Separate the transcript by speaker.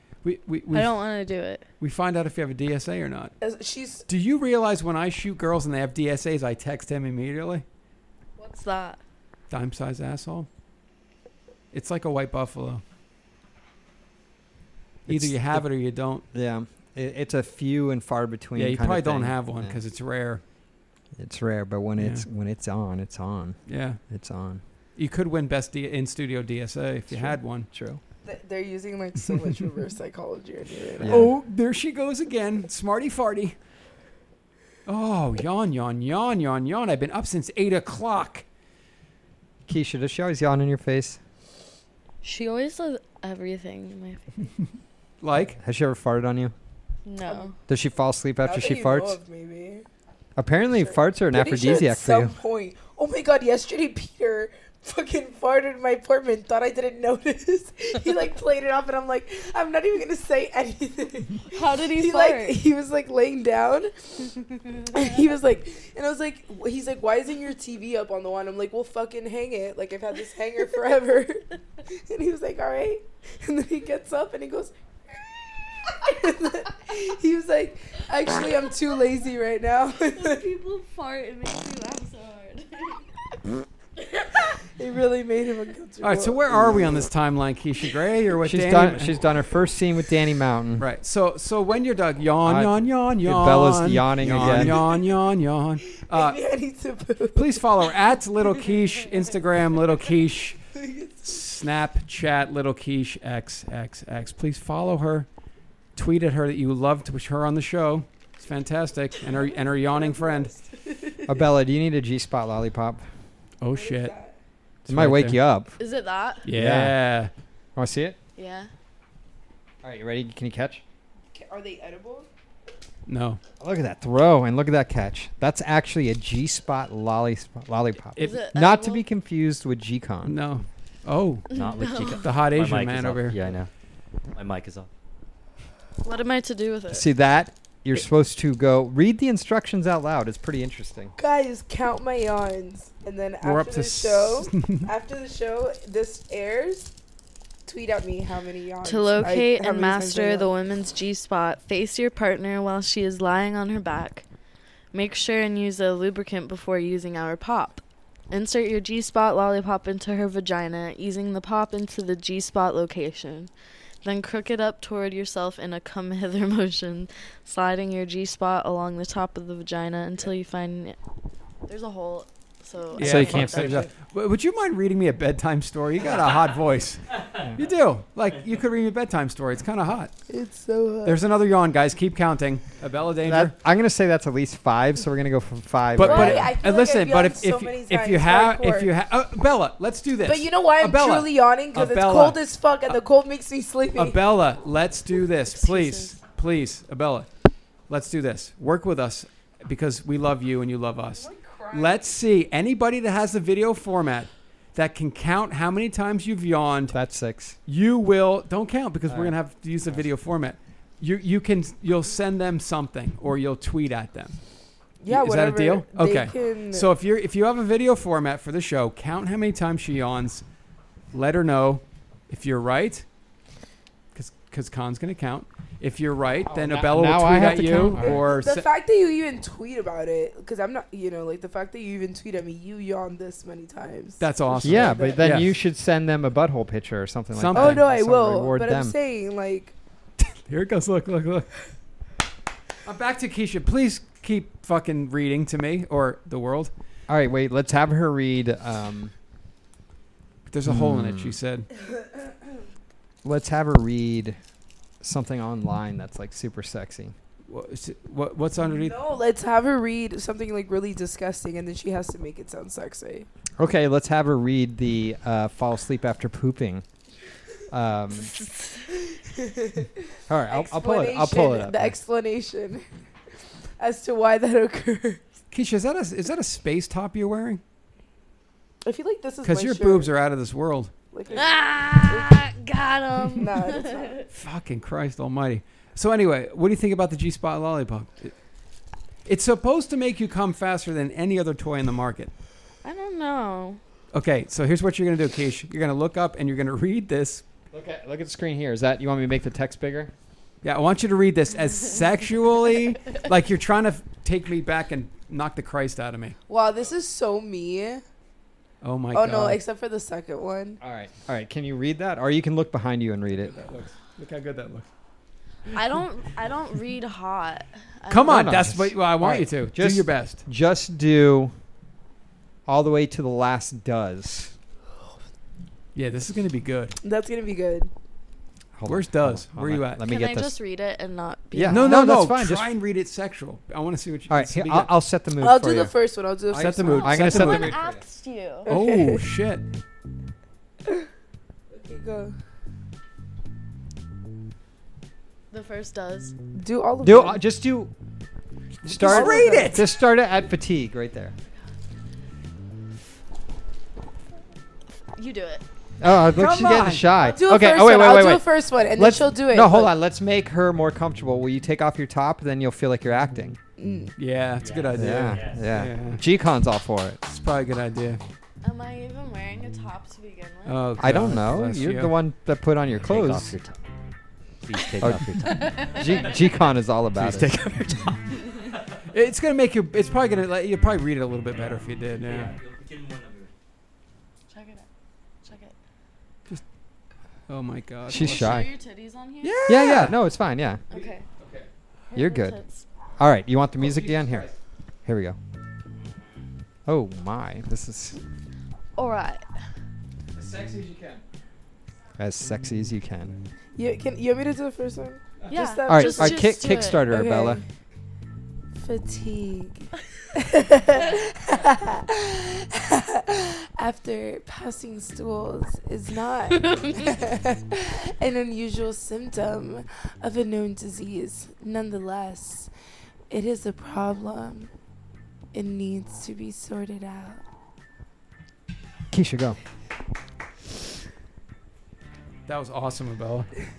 Speaker 1: we we
Speaker 2: I
Speaker 1: we,
Speaker 2: don't want to do it.
Speaker 1: we find out if you have a DSA or not.
Speaker 3: As- She's
Speaker 1: Do you realize when I shoot girls and they have DSAs, I text him immediately?
Speaker 2: What's that?
Speaker 1: Dime size asshole. It's like a white buffalo. Either
Speaker 4: It's
Speaker 1: you have it or you don't.
Speaker 4: Yeah, it, it's a few and far between.
Speaker 1: Yeah, you
Speaker 4: kind
Speaker 1: probably
Speaker 4: of thing.
Speaker 1: don't have one
Speaker 4: Yeah.
Speaker 1: because it's rare.
Speaker 4: it's rare. But when
Speaker 1: Yeah.
Speaker 4: it's when it's on, it's on.
Speaker 1: Yeah,
Speaker 4: It's on.
Speaker 1: you could win best D- in studio DSA if you
Speaker 4: Sure.
Speaker 1: had one.
Speaker 4: True.
Speaker 3: th- they're using like so much reverse psychology on you right now.
Speaker 4: Yeah.
Speaker 1: Oh, there she goes again, smarty farty. Oh, yawn, yawn, yawn, yawn, yawn. I've been up since eight o'clock.
Speaker 4: Keisha, does she always yawn in your face?
Speaker 2: She always does everything. In my face.
Speaker 1: Like,
Speaker 4: Has she ever farted on you?
Speaker 3: Um,
Speaker 2: No.
Speaker 4: Does she fall asleep
Speaker 3: Now
Speaker 4: after
Speaker 3: that
Speaker 4: she
Speaker 3: you know
Speaker 4: farts?
Speaker 3: of, maybe.
Speaker 4: Apparently,
Speaker 3: Sure.
Speaker 4: farts are an
Speaker 3: Pretty sure
Speaker 4: aphrodisiac
Speaker 3: at
Speaker 4: for
Speaker 3: some
Speaker 4: you.
Speaker 3: point. Oh my god, yesterday Peter fucking farted in my apartment, thought I didn't notice. he like played it off and I'm like, I'm not even gonna say anything.
Speaker 2: How did he,
Speaker 3: He
Speaker 2: fart?
Speaker 3: like he was like laying down and he was like and I was like wh- he's like, Why isn't your TV up on the one? I'm like, Well fucking hang it. Like I've had this hanger forever And he was like, All right And then he gets up and he goes And then he was like, Actually I'm too lazy right now.
Speaker 2: people fart, it makes me laugh so hard.
Speaker 3: It really made him uncomfortable.
Speaker 1: all right, so where are we on this timeline, Keisha Gray? Or what?
Speaker 4: She's
Speaker 1: Danny?
Speaker 4: done. She's done her first scene with Danny Mountain.
Speaker 1: Right. So so when you're done, yawn,
Speaker 4: Uh,
Speaker 1: yawn, yawn, yawn.
Speaker 4: Bella's yawning
Speaker 1: yawn,
Speaker 4: again.
Speaker 1: Yawn, yawn, yawn. Uh,
Speaker 3: Maybe I need to poop.
Speaker 1: please follow her at Little Quiche, Instagram Little Quiche, Snapchat Little Quiche XXX. Please follow her. Tweet at her that you loved to wish her on the show. It's fantastic. And her
Speaker 4: Oh,
Speaker 1: and her yawning friend.
Speaker 4: Abella, do you need a G spot lollipop?
Speaker 1: Oh shit.
Speaker 4: It might
Speaker 1: right
Speaker 4: wake
Speaker 1: there.
Speaker 4: you up.
Speaker 2: Is it that?
Speaker 1: Yeah.
Speaker 4: Want to see it?
Speaker 2: Yeah.
Speaker 4: All right, you ready? Can you catch?
Speaker 3: Are they edible?
Speaker 1: No.
Speaker 4: Look at that throw and look at that catch. That's actually a G spot lolly lollipop.
Speaker 1: It-
Speaker 2: Is it
Speaker 4: Not to
Speaker 2: edible?
Speaker 4: be confused with G Con.
Speaker 1: No. Oh,
Speaker 5: Not with Chica.
Speaker 1: the hot
Speaker 5: My
Speaker 1: Asian
Speaker 5: mic is
Speaker 1: man
Speaker 5: off.
Speaker 1: over here.
Speaker 5: Yeah, I know. My mic is off.
Speaker 2: What am I to do with it?
Speaker 4: See that? You're supposed to go read the instructions out loud. It's pretty interesting.
Speaker 3: Guys, count my yawns, and then
Speaker 1: We're up to
Speaker 3: after the show, after the show, this airs. Tweet at me how many yawns.
Speaker 2: To
Speaker 3: I-
Speaker 2: locate
Speaker 3: how
Speaker 2: and
Speaker 3: many times I
Speaker 2: master the
Speaker 3: yawned.
Speaker 2: woman's G spot, face your partner while she is lying on her back. Make sure and use a lubricant before using our pop. Insert your G spot lollipop into her vagina, easing the pop into the G spot location. Then crook it up toward yourself in a come hither motion, sliding your G spot along the top of the vagina until you find. There's a hole, so. I
Speaker 4: So you
Speaker 2: don't
Speaker 4: can't
Speaker 2: want that
Speaker 4: finish
Speaker 2: shit.
Speaker 4: up.
Speaker 1: W- Would you mind reading me a bedtime story? You got a hot voice. You do. Like you could read me a bedtime story. It's kind of hot.
Speaker 3: It's so hot.
Speaker 1: There's another yawn, guys. Keep counting. A bell of danger.
Speaker 4: That- I'm gonna say that's at least five, so we're gonna go from five.
Speaker 1: but
Speaker 4: right
Speaker 1: but
Speaker 3: Why?
Speaker 4: now.
Speaker 3: I feel
Speaker 1: and
Speaker 3: like
Speaker 1: listen,
Speaker 3: I've
Speaker 1: but
Speaker 3: yawned
Speaker 1: if
Speaker 3: so
Speaker 1: if,
Speaker 3: many
Speaker 1: if you
Speaker 3: times.
Speaker 1: have if
Speaker 3: Hardcore.
Speaker 1: you have uh, Bella, let's do this.
Speaker 3: But you know why I'm
Speaker 1: Abella.
Speaker 3: truly yawning? Because it's
Speaker 1: Abella.
Speaker 3: cold as fuck, and the cold makes me sleepy.
Speaker 1: Abella, let's do this, please,
Speaker 2: Excuses.
Speaker 1: please, Abella, let's do this. Work with us because we love you and you love us. Let's see anybody that has the video format that can count how many times you've yawned.
Speaker 4: that's six.
Speaker 1: You will don't count because we're
Speaker 4: All right.
Speaker 1: gonna have to use the video format. You you can you'll send them something or you'll tweet at them.
Speaker 3: yeah,
Speaker 1: is that a
Speaker 3: whatever.
Speaker 1: deal?
Speaker 3: They
Speaker 1: Okay.
Speaker 3: can-
Speaker 1: So if you're if you have a video format for the show, count how many times she yawns. Let her know if you're right, because Khan's gonna count. If you're right,
Speaker 4: Oh,
Speaker 1: then
Speaker 4: now-
Speaker 1: Abella
Speaker 4: now
Speaker 1: will
Speaker 4: I
Speaker 1: tweet
Speaker 4: have
Speaker 1: at
Speaker 4: to
Speaker 1: you,
Speaker 4: count? All right.
Speaker 1: or
Speaker 3: the
Speaker 1: se-
Speaker 3: fact that you even tweet about it, because I'm not, you know, like the fact that you even tweet at me, you yawned this many times.
Speaker 1: that's awesome.
Speaker 4: Yeah, but then
Speaker 1: Yes.
Speaker 4: you should send them a butthole picture or something,
Speaker 1: Something.
Speaker 4: like that.
Speaker 3: oh no, I
Speaker 4: So
Speaker 3: will.
Speaker 4: reward
Speaker 3: But I'm
Speaker 4: them.
Speaker 3: saying, like,
Speaker 1: here it goes. Look, look, look. I'm Uh, back to Keisha. Please keep fucking reading to me or the world.
Speaker 4: All right, wait. Let's have her read. Um,
Speaker 1: There's a hole in it.
Speaker 4: Hmm.
Speaker 1: She said.
Speaker 4: let's have her read something online that's like super sexy.
Speaker 1: Wha- s- what- What's underneath?
Speaker 3: no, let's have her read something like really disgusting, and then she has to make it sound sexy.
Speaker 4: Okay, let's have her read the uh, fall asleep after pooping. Um, all right, I'll, I'll pull it. I'll pull it
Speaker 3: Explanation-
Speaker 4: up.
Speaker 3: The explanation as to why that occurred.
Speaker 1: Keisha, is that a is that a space top you're wearing?
Speaker 3: I feel like this is
Speaker 1: Because
Speaker 3: my
Speaker 1: your
Speaker 3: shirt.
Speaker 1: boobs are out of this world.
Speaker 3: Like,
Speaker 2: Ah! Got him!
Speaker 3: nah, it's not.
Speaker 1: Fucking Christ Almighty. So anyway, what do you think about the G Spot lollipop? It- It's supposed to make you come faster than any other toy in the market.
Speaker 2: I don't know.
Speaker 1: Okay, so here's what you're gonna do, Keish. You're gonna look up and you're gonna read this.
Speaker 4: Look at look at the screen here. Is that you want me to make the text bigger?
Speaker 1: Yeah, I want you to read this as sexually, like you're trying to f- take me back and knock the Christ out of me.
Speaker 3: Wow, this is so me.
Speaker 1: Oh my
Speaker 3: oh
Speaker 1: God.
Speaker 3: no, except for the second one.
Speaker 4: All right, all right. Can you read that, or you can look behind you and read it?
Speaker 1: That looks- Look how good that looks.
Speaker 2: I don't. I don't read hot. I
Speaker 1: Come
Speaker 2: don't-
Speaker 1: on,
Speaker 4: no,
Speaker 1: that's
Speaker 4: just-
Speaker 1: what well, I want
Speaker 4: all
Speaker 1: you
Speaker 4: right,
Speaker 1: to. do
Speaker 4: just-
Speaker 1: your best.
Speaker 4: Just do all the way to the last does.
Speaker 1: Yeah, this is gonna be good.
Speaker 3: That's gonna be good.
Speaker 4: Hold
Speaker 1: Where's
Speaker 4: hold
Speaker 1: does?
Speaker 4: hold
Speaker 1: Where you at?
Speaker 4: Let me
Speaker 2: Can
Speaker 4: get
Speaker 2: I
Speaker 4: this.
Speaker 2: just read it and not be?
Speaker 4: Yeah.
Speaker 1: No, no,
Speaker 4: No,
Speaker 1: no.
Speaker 4: that's fine,
Speaker 1: Try
Speaker 4: just-
Speaker 1: and read it sexual. I want to see what you.
Speaker 4: all right,
Speaker 1: this
Speaker 4: here,
Speaker 1: will be
Speaker 4: I'll,
Speaker 1: good.
Speaker 4: I'll set the mood
Speaker 3: I'll
Speaker 4: for
Speaker 3: do
Speaker 4: you.
Speaker 3: the first one. I'll do the
Speaker 1: Set
Speaker 3: first
Speaker 1: the
Speaker 3: one.
Speaker 1: mood.
Speaker 4: I'm gonna set the
Speaker 2: Someone
Speaker 4: mood.
Speaker 2: asked you.
Speaker 1: Oh shit.
Speaker 3: Okay, go.
Speaker 2: The first does.
Speaker 3: Do all of
Speaker 4: Do
Speaker 3: them.
Speaker 4: uh, just do. Start.
Speaker 3: read it!
Speaker 4: Just start it at fatigue right there.
Speaker 2: You do it.
Speaker 4: Oh, look,
Speaker 1: Come
Speaker 4: she's getting
Speaker 1: on.
Speaker 4: shy.
Speaker 3: do a
Speaker 4: okay.
Speaker 3: first
Speaker 4: oh wait,
Speaker 3: one.
Speaker 4: wait,
Speaker 3: I'll
Speaker 4: wait,
Speaker 3: do
Speaker 4: wait.
Speaker 3: a first one, and
Speaker 4: Let's-
Speaker 3: then she'll do it.
Speaker 4: No, hold
Speaker 3: Like,
Speaker 4: on. Let's make her more comfortable. Will you take off your top? Then you'll feel like you're acting.
Speaker 3: mm.
Speaker 1: Yeah, it's a good
Speaker 5: Yeah.
Speaker 1: idea.
Speaker 4: Yeah, yeah.
Speaker 1: Yeah.
Speaker 4: G-Con's all for it.
Speaker 1: It's probably a good idea.
Speaker 2: Am I even wearing a top to begin with?
Speaker 1: Oh,
Speaker 4: I don't
Speaker 1: God
Speaker 4: know.
Speaker 1: bless
Speaker 4: You're
Speaker 1: you.
Speaker 4: the one that put on your
Speaker 5: Take off
Speaker 4: clothes.
Speaker 5: your top. Please take
Speaker 4: Oh.
Speaker 5: off your top.
Speaker 4: G- G-Con is all about it.
Speaker 5: off your top.
Speaker 1: It's gonna make you. It's probably gonna. Let, you'd probably read it a little bit better if you did. Yeah.
Speaker 2: Check it out. Check it.
Speaker 1: Oh my God.
Speaker 4: She's
Speaker 1: Bless-
Speaker 4: shy.
Speaker 2: Show your titties on here.
Speaker 1: Yeah.
Speaker 4: Yeah, yeah. No, it's fine. Yeah.
Speaker 2: Okay.
Speaker 4: You're good. All right. You
Speaker 5: Oh,
Speaker 4: want the music down here? Here we go. Oh my, this is
Speaker 2: All right.
Speaker 1: As sexy as you can.
Speaker 4: as sexy as you can.
Speaker 3: You can you want me to do the first one?
Speaker 2: Yeah.
Speaker 3: Just that-
Speaker 4: All right,
Speaker 3: Just-
Speaker 4: all right. Kick,
Speaker 2: do it.
Speaker 4: Kickstarter,
Speaker 3: Okay.
Speaker 4: Bella.
Speaker 3: fatigue. After passing stools is not an unusual symptom of a known disease. Nonetheless, it is a problem. It needs to be sorted out.
Speaker 4: Keisha, go.
Speaker 1: That was awesome, Abella.